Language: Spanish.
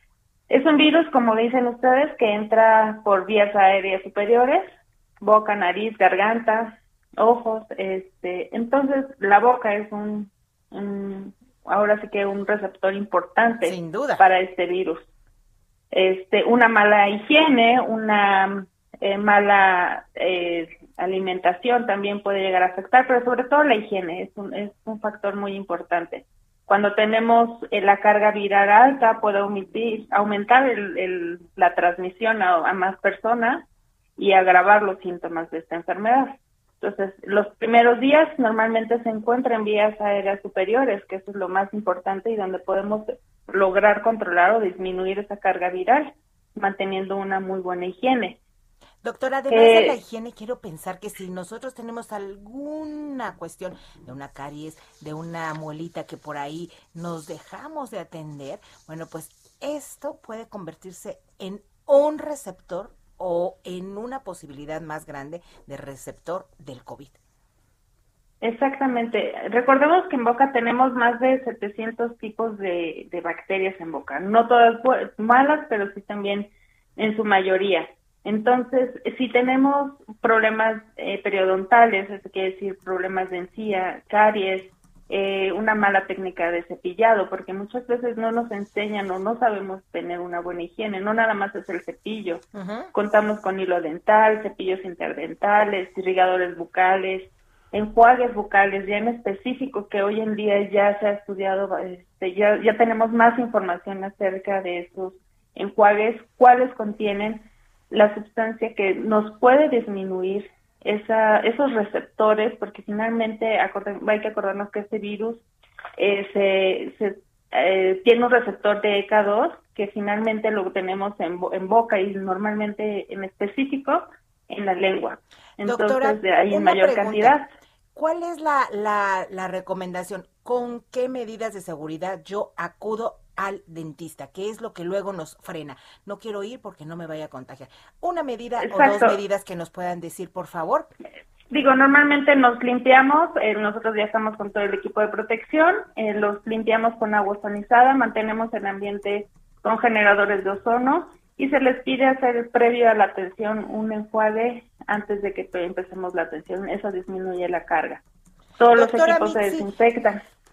Es un virus, como dicen ustedes, que entra por vías aéreas superiores, boca, nariz, garganta, ojos, este, entonces la boca es un, un- ahora sí que un receptor importante Sin duda. para este virus. Este, una mala higiene, una eh, mala eh, alimentación también puede llegar a afectar, pero sobre todo la higiene es un, es un factor muy importante. Cuando tenemos eh, la carga viral alta puede omitir- aumentar el- el- la transmisión a, a más personas y agravar los síntomas de esta enfermedad. Entonces, los primeros días normalmente se encuentra en vías aéreas superiores, que eso es lo más importante y donde podemos lograr controlar o disminuir esa carga viral, manteniendo una muy buena higiene. Doctora, además de Eh, la higiene, quiero pensar que si nosotros tenemos alguna cuestión de una caries, de una muelita que por ahí nos dejamos de atender, bueno, pues esto puede convertirse en un receptor o en una posibilidad más grande de receptor del COVID. Exactamente. Recordemos que en boca tenemos más de 700 tipos de, de bacterias en boca. No todas malas, pero sí también en su mayoría. Entonces, si tenemos problemas eh, periodontales, eso quiere decir problemas de encía, caries, eh, una mala técnica de cepillado, porque muchas veces no nos enseñan o no sabemos tener una buena higiene, no nada más es el cepillo. Contamos con hilo dental, cepillos interdentales, irrigadores bucales, enjuagues bucales, ya en específico que hoy en día ya se ha estudiado, este, ya, ya tenemos más información acerca de esos enjuagues, cuáles contienen la sustancia que nos puede disminuir esa, esos receptores, porque finalmente acorde- hay que acordarnos que este virus eh, se, se, eh, tiene un receptor de ECA2 que finalmente lo tenemos en, en boca y normalmente en específico en la lengua. Entonces, Doctora, de ahí en una mayor pregunta. cantidad. ¿Cuál es la, la, la recomendación? ¿Con qué medidas de seguridad yo acudo al dentista? ¿Qué es lo que luego nos frena? No quiero ir porque no me vaya a contagiar. Una medida o Exacto. dos medidas que nos puedan decir, por favor. Digo, normalmente nos limpiamos, eh, nosotros ya estamos con todo el equipo de protección, eh, los limpiamos con agua ozonizada, mantenemos el ambiente con generadores de ozono y se les pide hacer previo a la atención un enjuague antes de que pe- empecemos la atención, eso disminuye la carga. Todos Doctora los equipos se desinfectan.